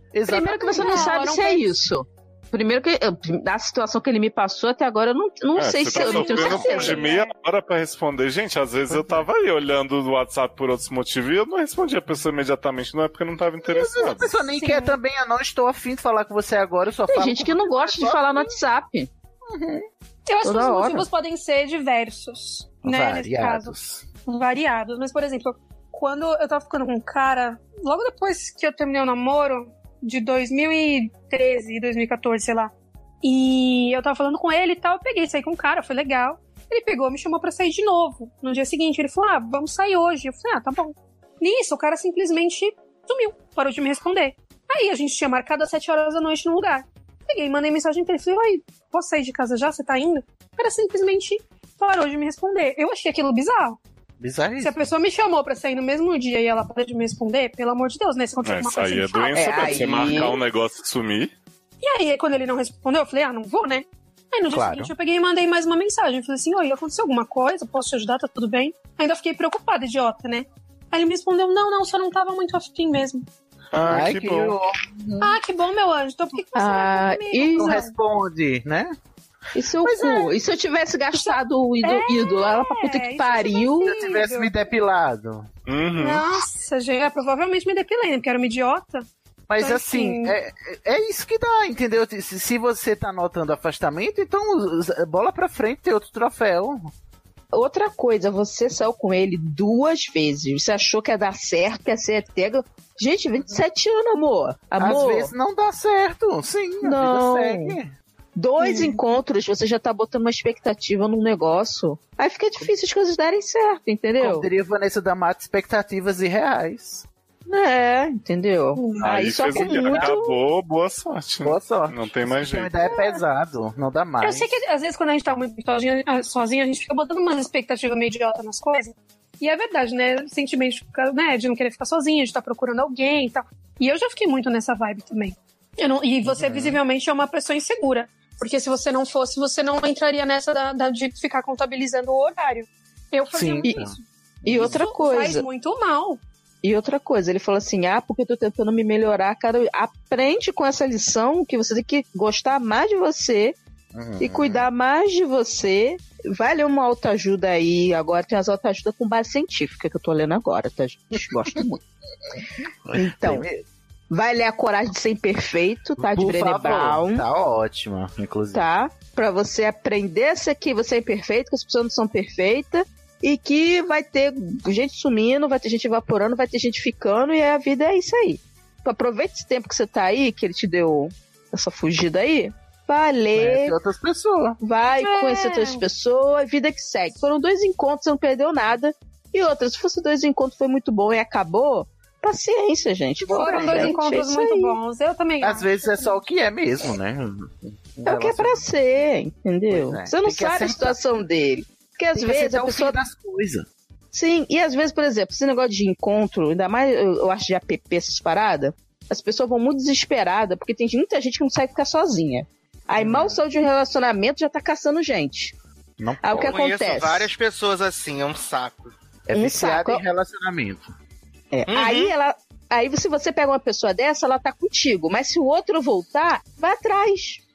Primeiro que você não, Não, sabe não se é tem- isso. Primeiro que eu- da situação que ele me passou até agora, eu não, não É, sei você se tá eu não tenho sofrendo por de certeza. meia hora pra responder. Gente, às vezes eu tava aí olhando o WhatsApp por outros motivos e eu não respondi a pessoa imediatamente. Não é porque eu não tava Às vezes a interessado. pessoa nem Sim. quer é também, eu não estou afim de falar com você agora, eu só Tem falo gente que não gosta de falar no WhatsApp. Eu acho que Toda os hora. motivos podem ser diversos, com né? Nesse caso. variados. variados. Mas, por exemplo, quando eu tava ficando com um cara, logo depois que eu terminei o namoro, de 2013, 2014, sei lá, e eu tava falando com ele e tal, eu peguei, saí com um cara, foi legal. Ele pegou, me chamou pra sair de novo. No dia seguinte, ele falou: Ah, vamos sair hoje. Eu falei: Ah, tá bom. Nisso, o cara simplesmente sumiu, parou de me responder. Aí a gente tinha marcado às 7 horas da noite no lugar. Peguei, mandei mensagem pra ele, falei, uai, posso sair de casa já? Você tá indo? O cara simplesmente parou de me responder. Eu achei aquilo bizarro. Bizarro Se isso. a pessoa me chamou pra sair no mesmo dia e ela para de me responder, pelo amor de Deus, né? Se acontecer alguma Essa coisa, aí ele é fala. doença, É, né? Você aí- marcar um negócio e sumir. E aí, quando ele não respondeu, eu falei, ah, não vou, né? Aí no dia Claro. seguinte eu peguei e mandei mais uma mensagem. Falei assim, oi, aconteceu alguma coisa? Posso te ajudar? Tá tudo bem? Ainda fiquei preocupada, idiota, né? Aí ele me respondeu, não, não, só não tava muito afim mesmo. Ah, Ai, que, que bom. horror. Ah, que bom, meu anjo. Então por que, que você Ah, vai comigo? e, é, não responde, né? e seu Mas cu? E se eu tivesse gastado o ídolo, ídolo lá pra puta isso É, que eu pariu? Se eu tivesse me depilado. Uhum. Nossa, gente, é, provavelmente me depilei, né? Porque era uma idiota. Mas Então, assim, assim- é, é- é isso que dá, entendeu? Se, se você tá notando afastamento, então os- os- bola pra frente, tem outro troféu. Outra coisa, você saiu com ele duas vezes. Você achou que ia dar certo, que ia ser eterno. Gente, 27 anos, amor. Amor, Às vezes não dá certo, sim, a Não. vida segue. dois encontros, você já tá botando uma expectativa num negócio. Aí fica difícil as coisas darem certo, Como entendeu? diria Vanessa da Mata, expectativas irreais. É, entendeu? Aí, Aí só fez com o quê? muito. Acabou, boa sorte. né? Boa sorte. Não tem mais Esse filme jeito. daí é pesado, não dá mais. Eu sei que às vezes quando a gente tá muito sozinha, sozinha, a gente fica botando umas expectativas meio idiota nas coisas. E é verdade, né? Sentimento de ficar, né, de não querer ficar sozinha, de estar procurando alguém e tal. E eu já fiquei muito nessa vibe também. Eu não- e Uhum. você visivelmente é uma pessoa insegura. Porque se você não fosse, você não entraria nessa da, da- de ficar contabilizando o horário. Eu fazia Sim, muito então. isso. E outra Isso coisa. Faz muito mal. E outra coisa, ele falou assim: ah, porque eu tô tentando me melhorar, cara. Aprende com essa lição que você tem que gostar mais de você Uhum. e cuidar mais de você. Vai ler uma autoajuda aí. Agora tem as autoajudas com base científica que eu tô lendo agora, tá, gente? Gosto muito. Então, Primeiro, vai ler A Coragem de Ser Imperfeito, tá? De por Brené favor, Brown, Tá ótima, inclusive. tá? Pra você aprender essa que você é imperfeito, que as pessoas não são perfeitas. E que vai ter gente sumindo, vai ter gente evaporando, vai ter gente ficando, e a Então, vida é isso aí. Aproveita esse tempo que você tá aí, que ele te deu essa fugida aí, Vai ler, Conhece outras pessoas. vai É. conhecer outras pessoas, vida que segue. Foram dois encontros, você não perdeu nada. E outra, se fosse dois encontros, foi muito bom e acabou. Paciência, gente. Bola Foram pra dois frente, é encontros isso muito aí. bons. Eu também. Às acho. vezes é só o que é mesmo, né? É o que é pra ser, entendeu? Pois é, Você não tem que sabe a acertar. situação dele. Porque às vezes a pessoa é das coisas. Sim, e às vezes, por exemplo, esse negócio de encontro, ainda mais eu, eu acho de app, essas paradas, as pessoas vão muito desesperadas, porque tem muita gente que não sabe ficar sozinha. Aí Uhum. mal saiu de um relacionamento já tá caçando gente. Não Aí Ah, o que pode. Eu conheço acontece? várias pessoas assim, é um saco. É um saco. viciado em relacionamento. É, Uhum. Aí ela. Aí se você pega uma pessoa dessa, ela tá contigo. Mas se o outro voltar, vai atrás.